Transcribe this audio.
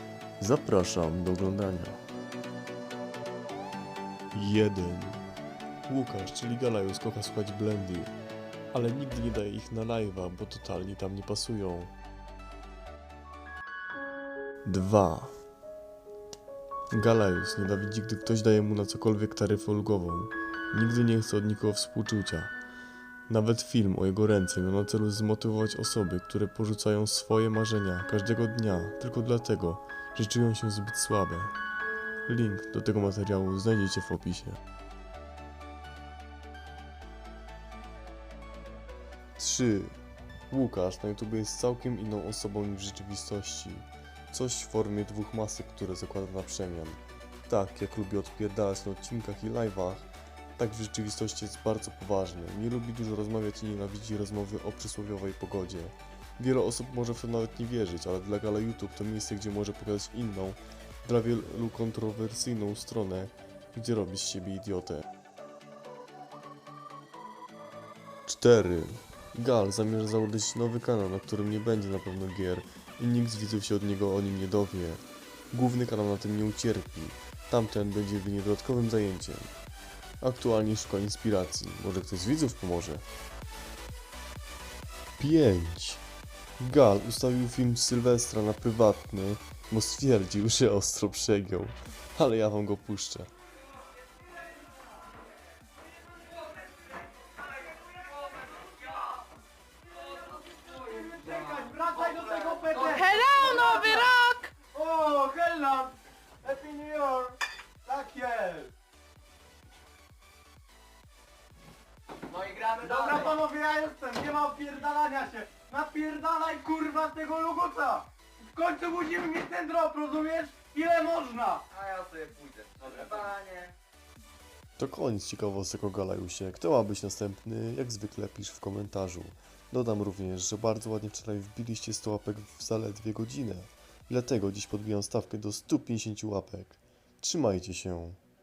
Zapraszam do oglądania. 1. Łukasz, czyli Galajus, kocha słuchać blendy, ale nigdy nie daje ich na live'a, bo totalnie tam nie pasują. 2. Galajus nienawidzi, gdy ktoś daje mu na cokolwiek taryfę ulgową. Nigdy nie chce od nikogo współczucia. Nawet film o jego ręce miał na celu zmotywować osoby, które porzucają swoje marzenia każdego dnia tylko dlatego, że czują się zbyt słabe. Link do tego materiału znajdziecie w opisie. 3. Łukasz na YouTube jest całkiem inną osobą niż w rzeczywistości. Coś w formie dwóch masek, które zakłada na przemian. Tak, jak lubi odpierdalać na odcinkach i live'ach, tak w rzeczywistości jest bardzo poważny. Nie lubi dużo rozmawiać i nienawidzi rozmowy o przysłowiowej pogodzie. Wiele osób może w to nawet nie wierzyć, ale dla Gala YouTube to miejsce, gdzie może pokazać inną, dla wielu kontrowersyjną stronę, gdzie robi z siebie idiotę. 4. Gal zamierza założyć nowy kanał, na którym nie będzie na pewno gier i nikt z widzów się od niego o nim nie dowie. Główny kanał na tym nie ucierpi. Tamten będzie jedynie dodatkowym zajęciem. Aktualnie szuka inspiracji. Może ktoś z widzów pomoże? 5. Gal ustawił film Sylwestra na prywatny, bo stwierdził, że ostro przegiął. Ale ja wam go puszczę. Gramy Dobra dalej. panowie, ja jestem, nie ma opierdalania się! Napierdalaj kurwa z tego luguca! W końcu musimy mieć ten drop, rozumiesz? Ile można? A ja sobie pójdę. Dobra, panie. To koniec ciekawostek o Galajusie. Kto ma być następny? Jak zwykle pisz w komentarzu. Dodam również, że bardzo ładnie wczoraj wbiliście 100 łapek w zaledwie godzinę. Dlatego dziś podbijam stawkę do 150 łapek. Trzymajcie się.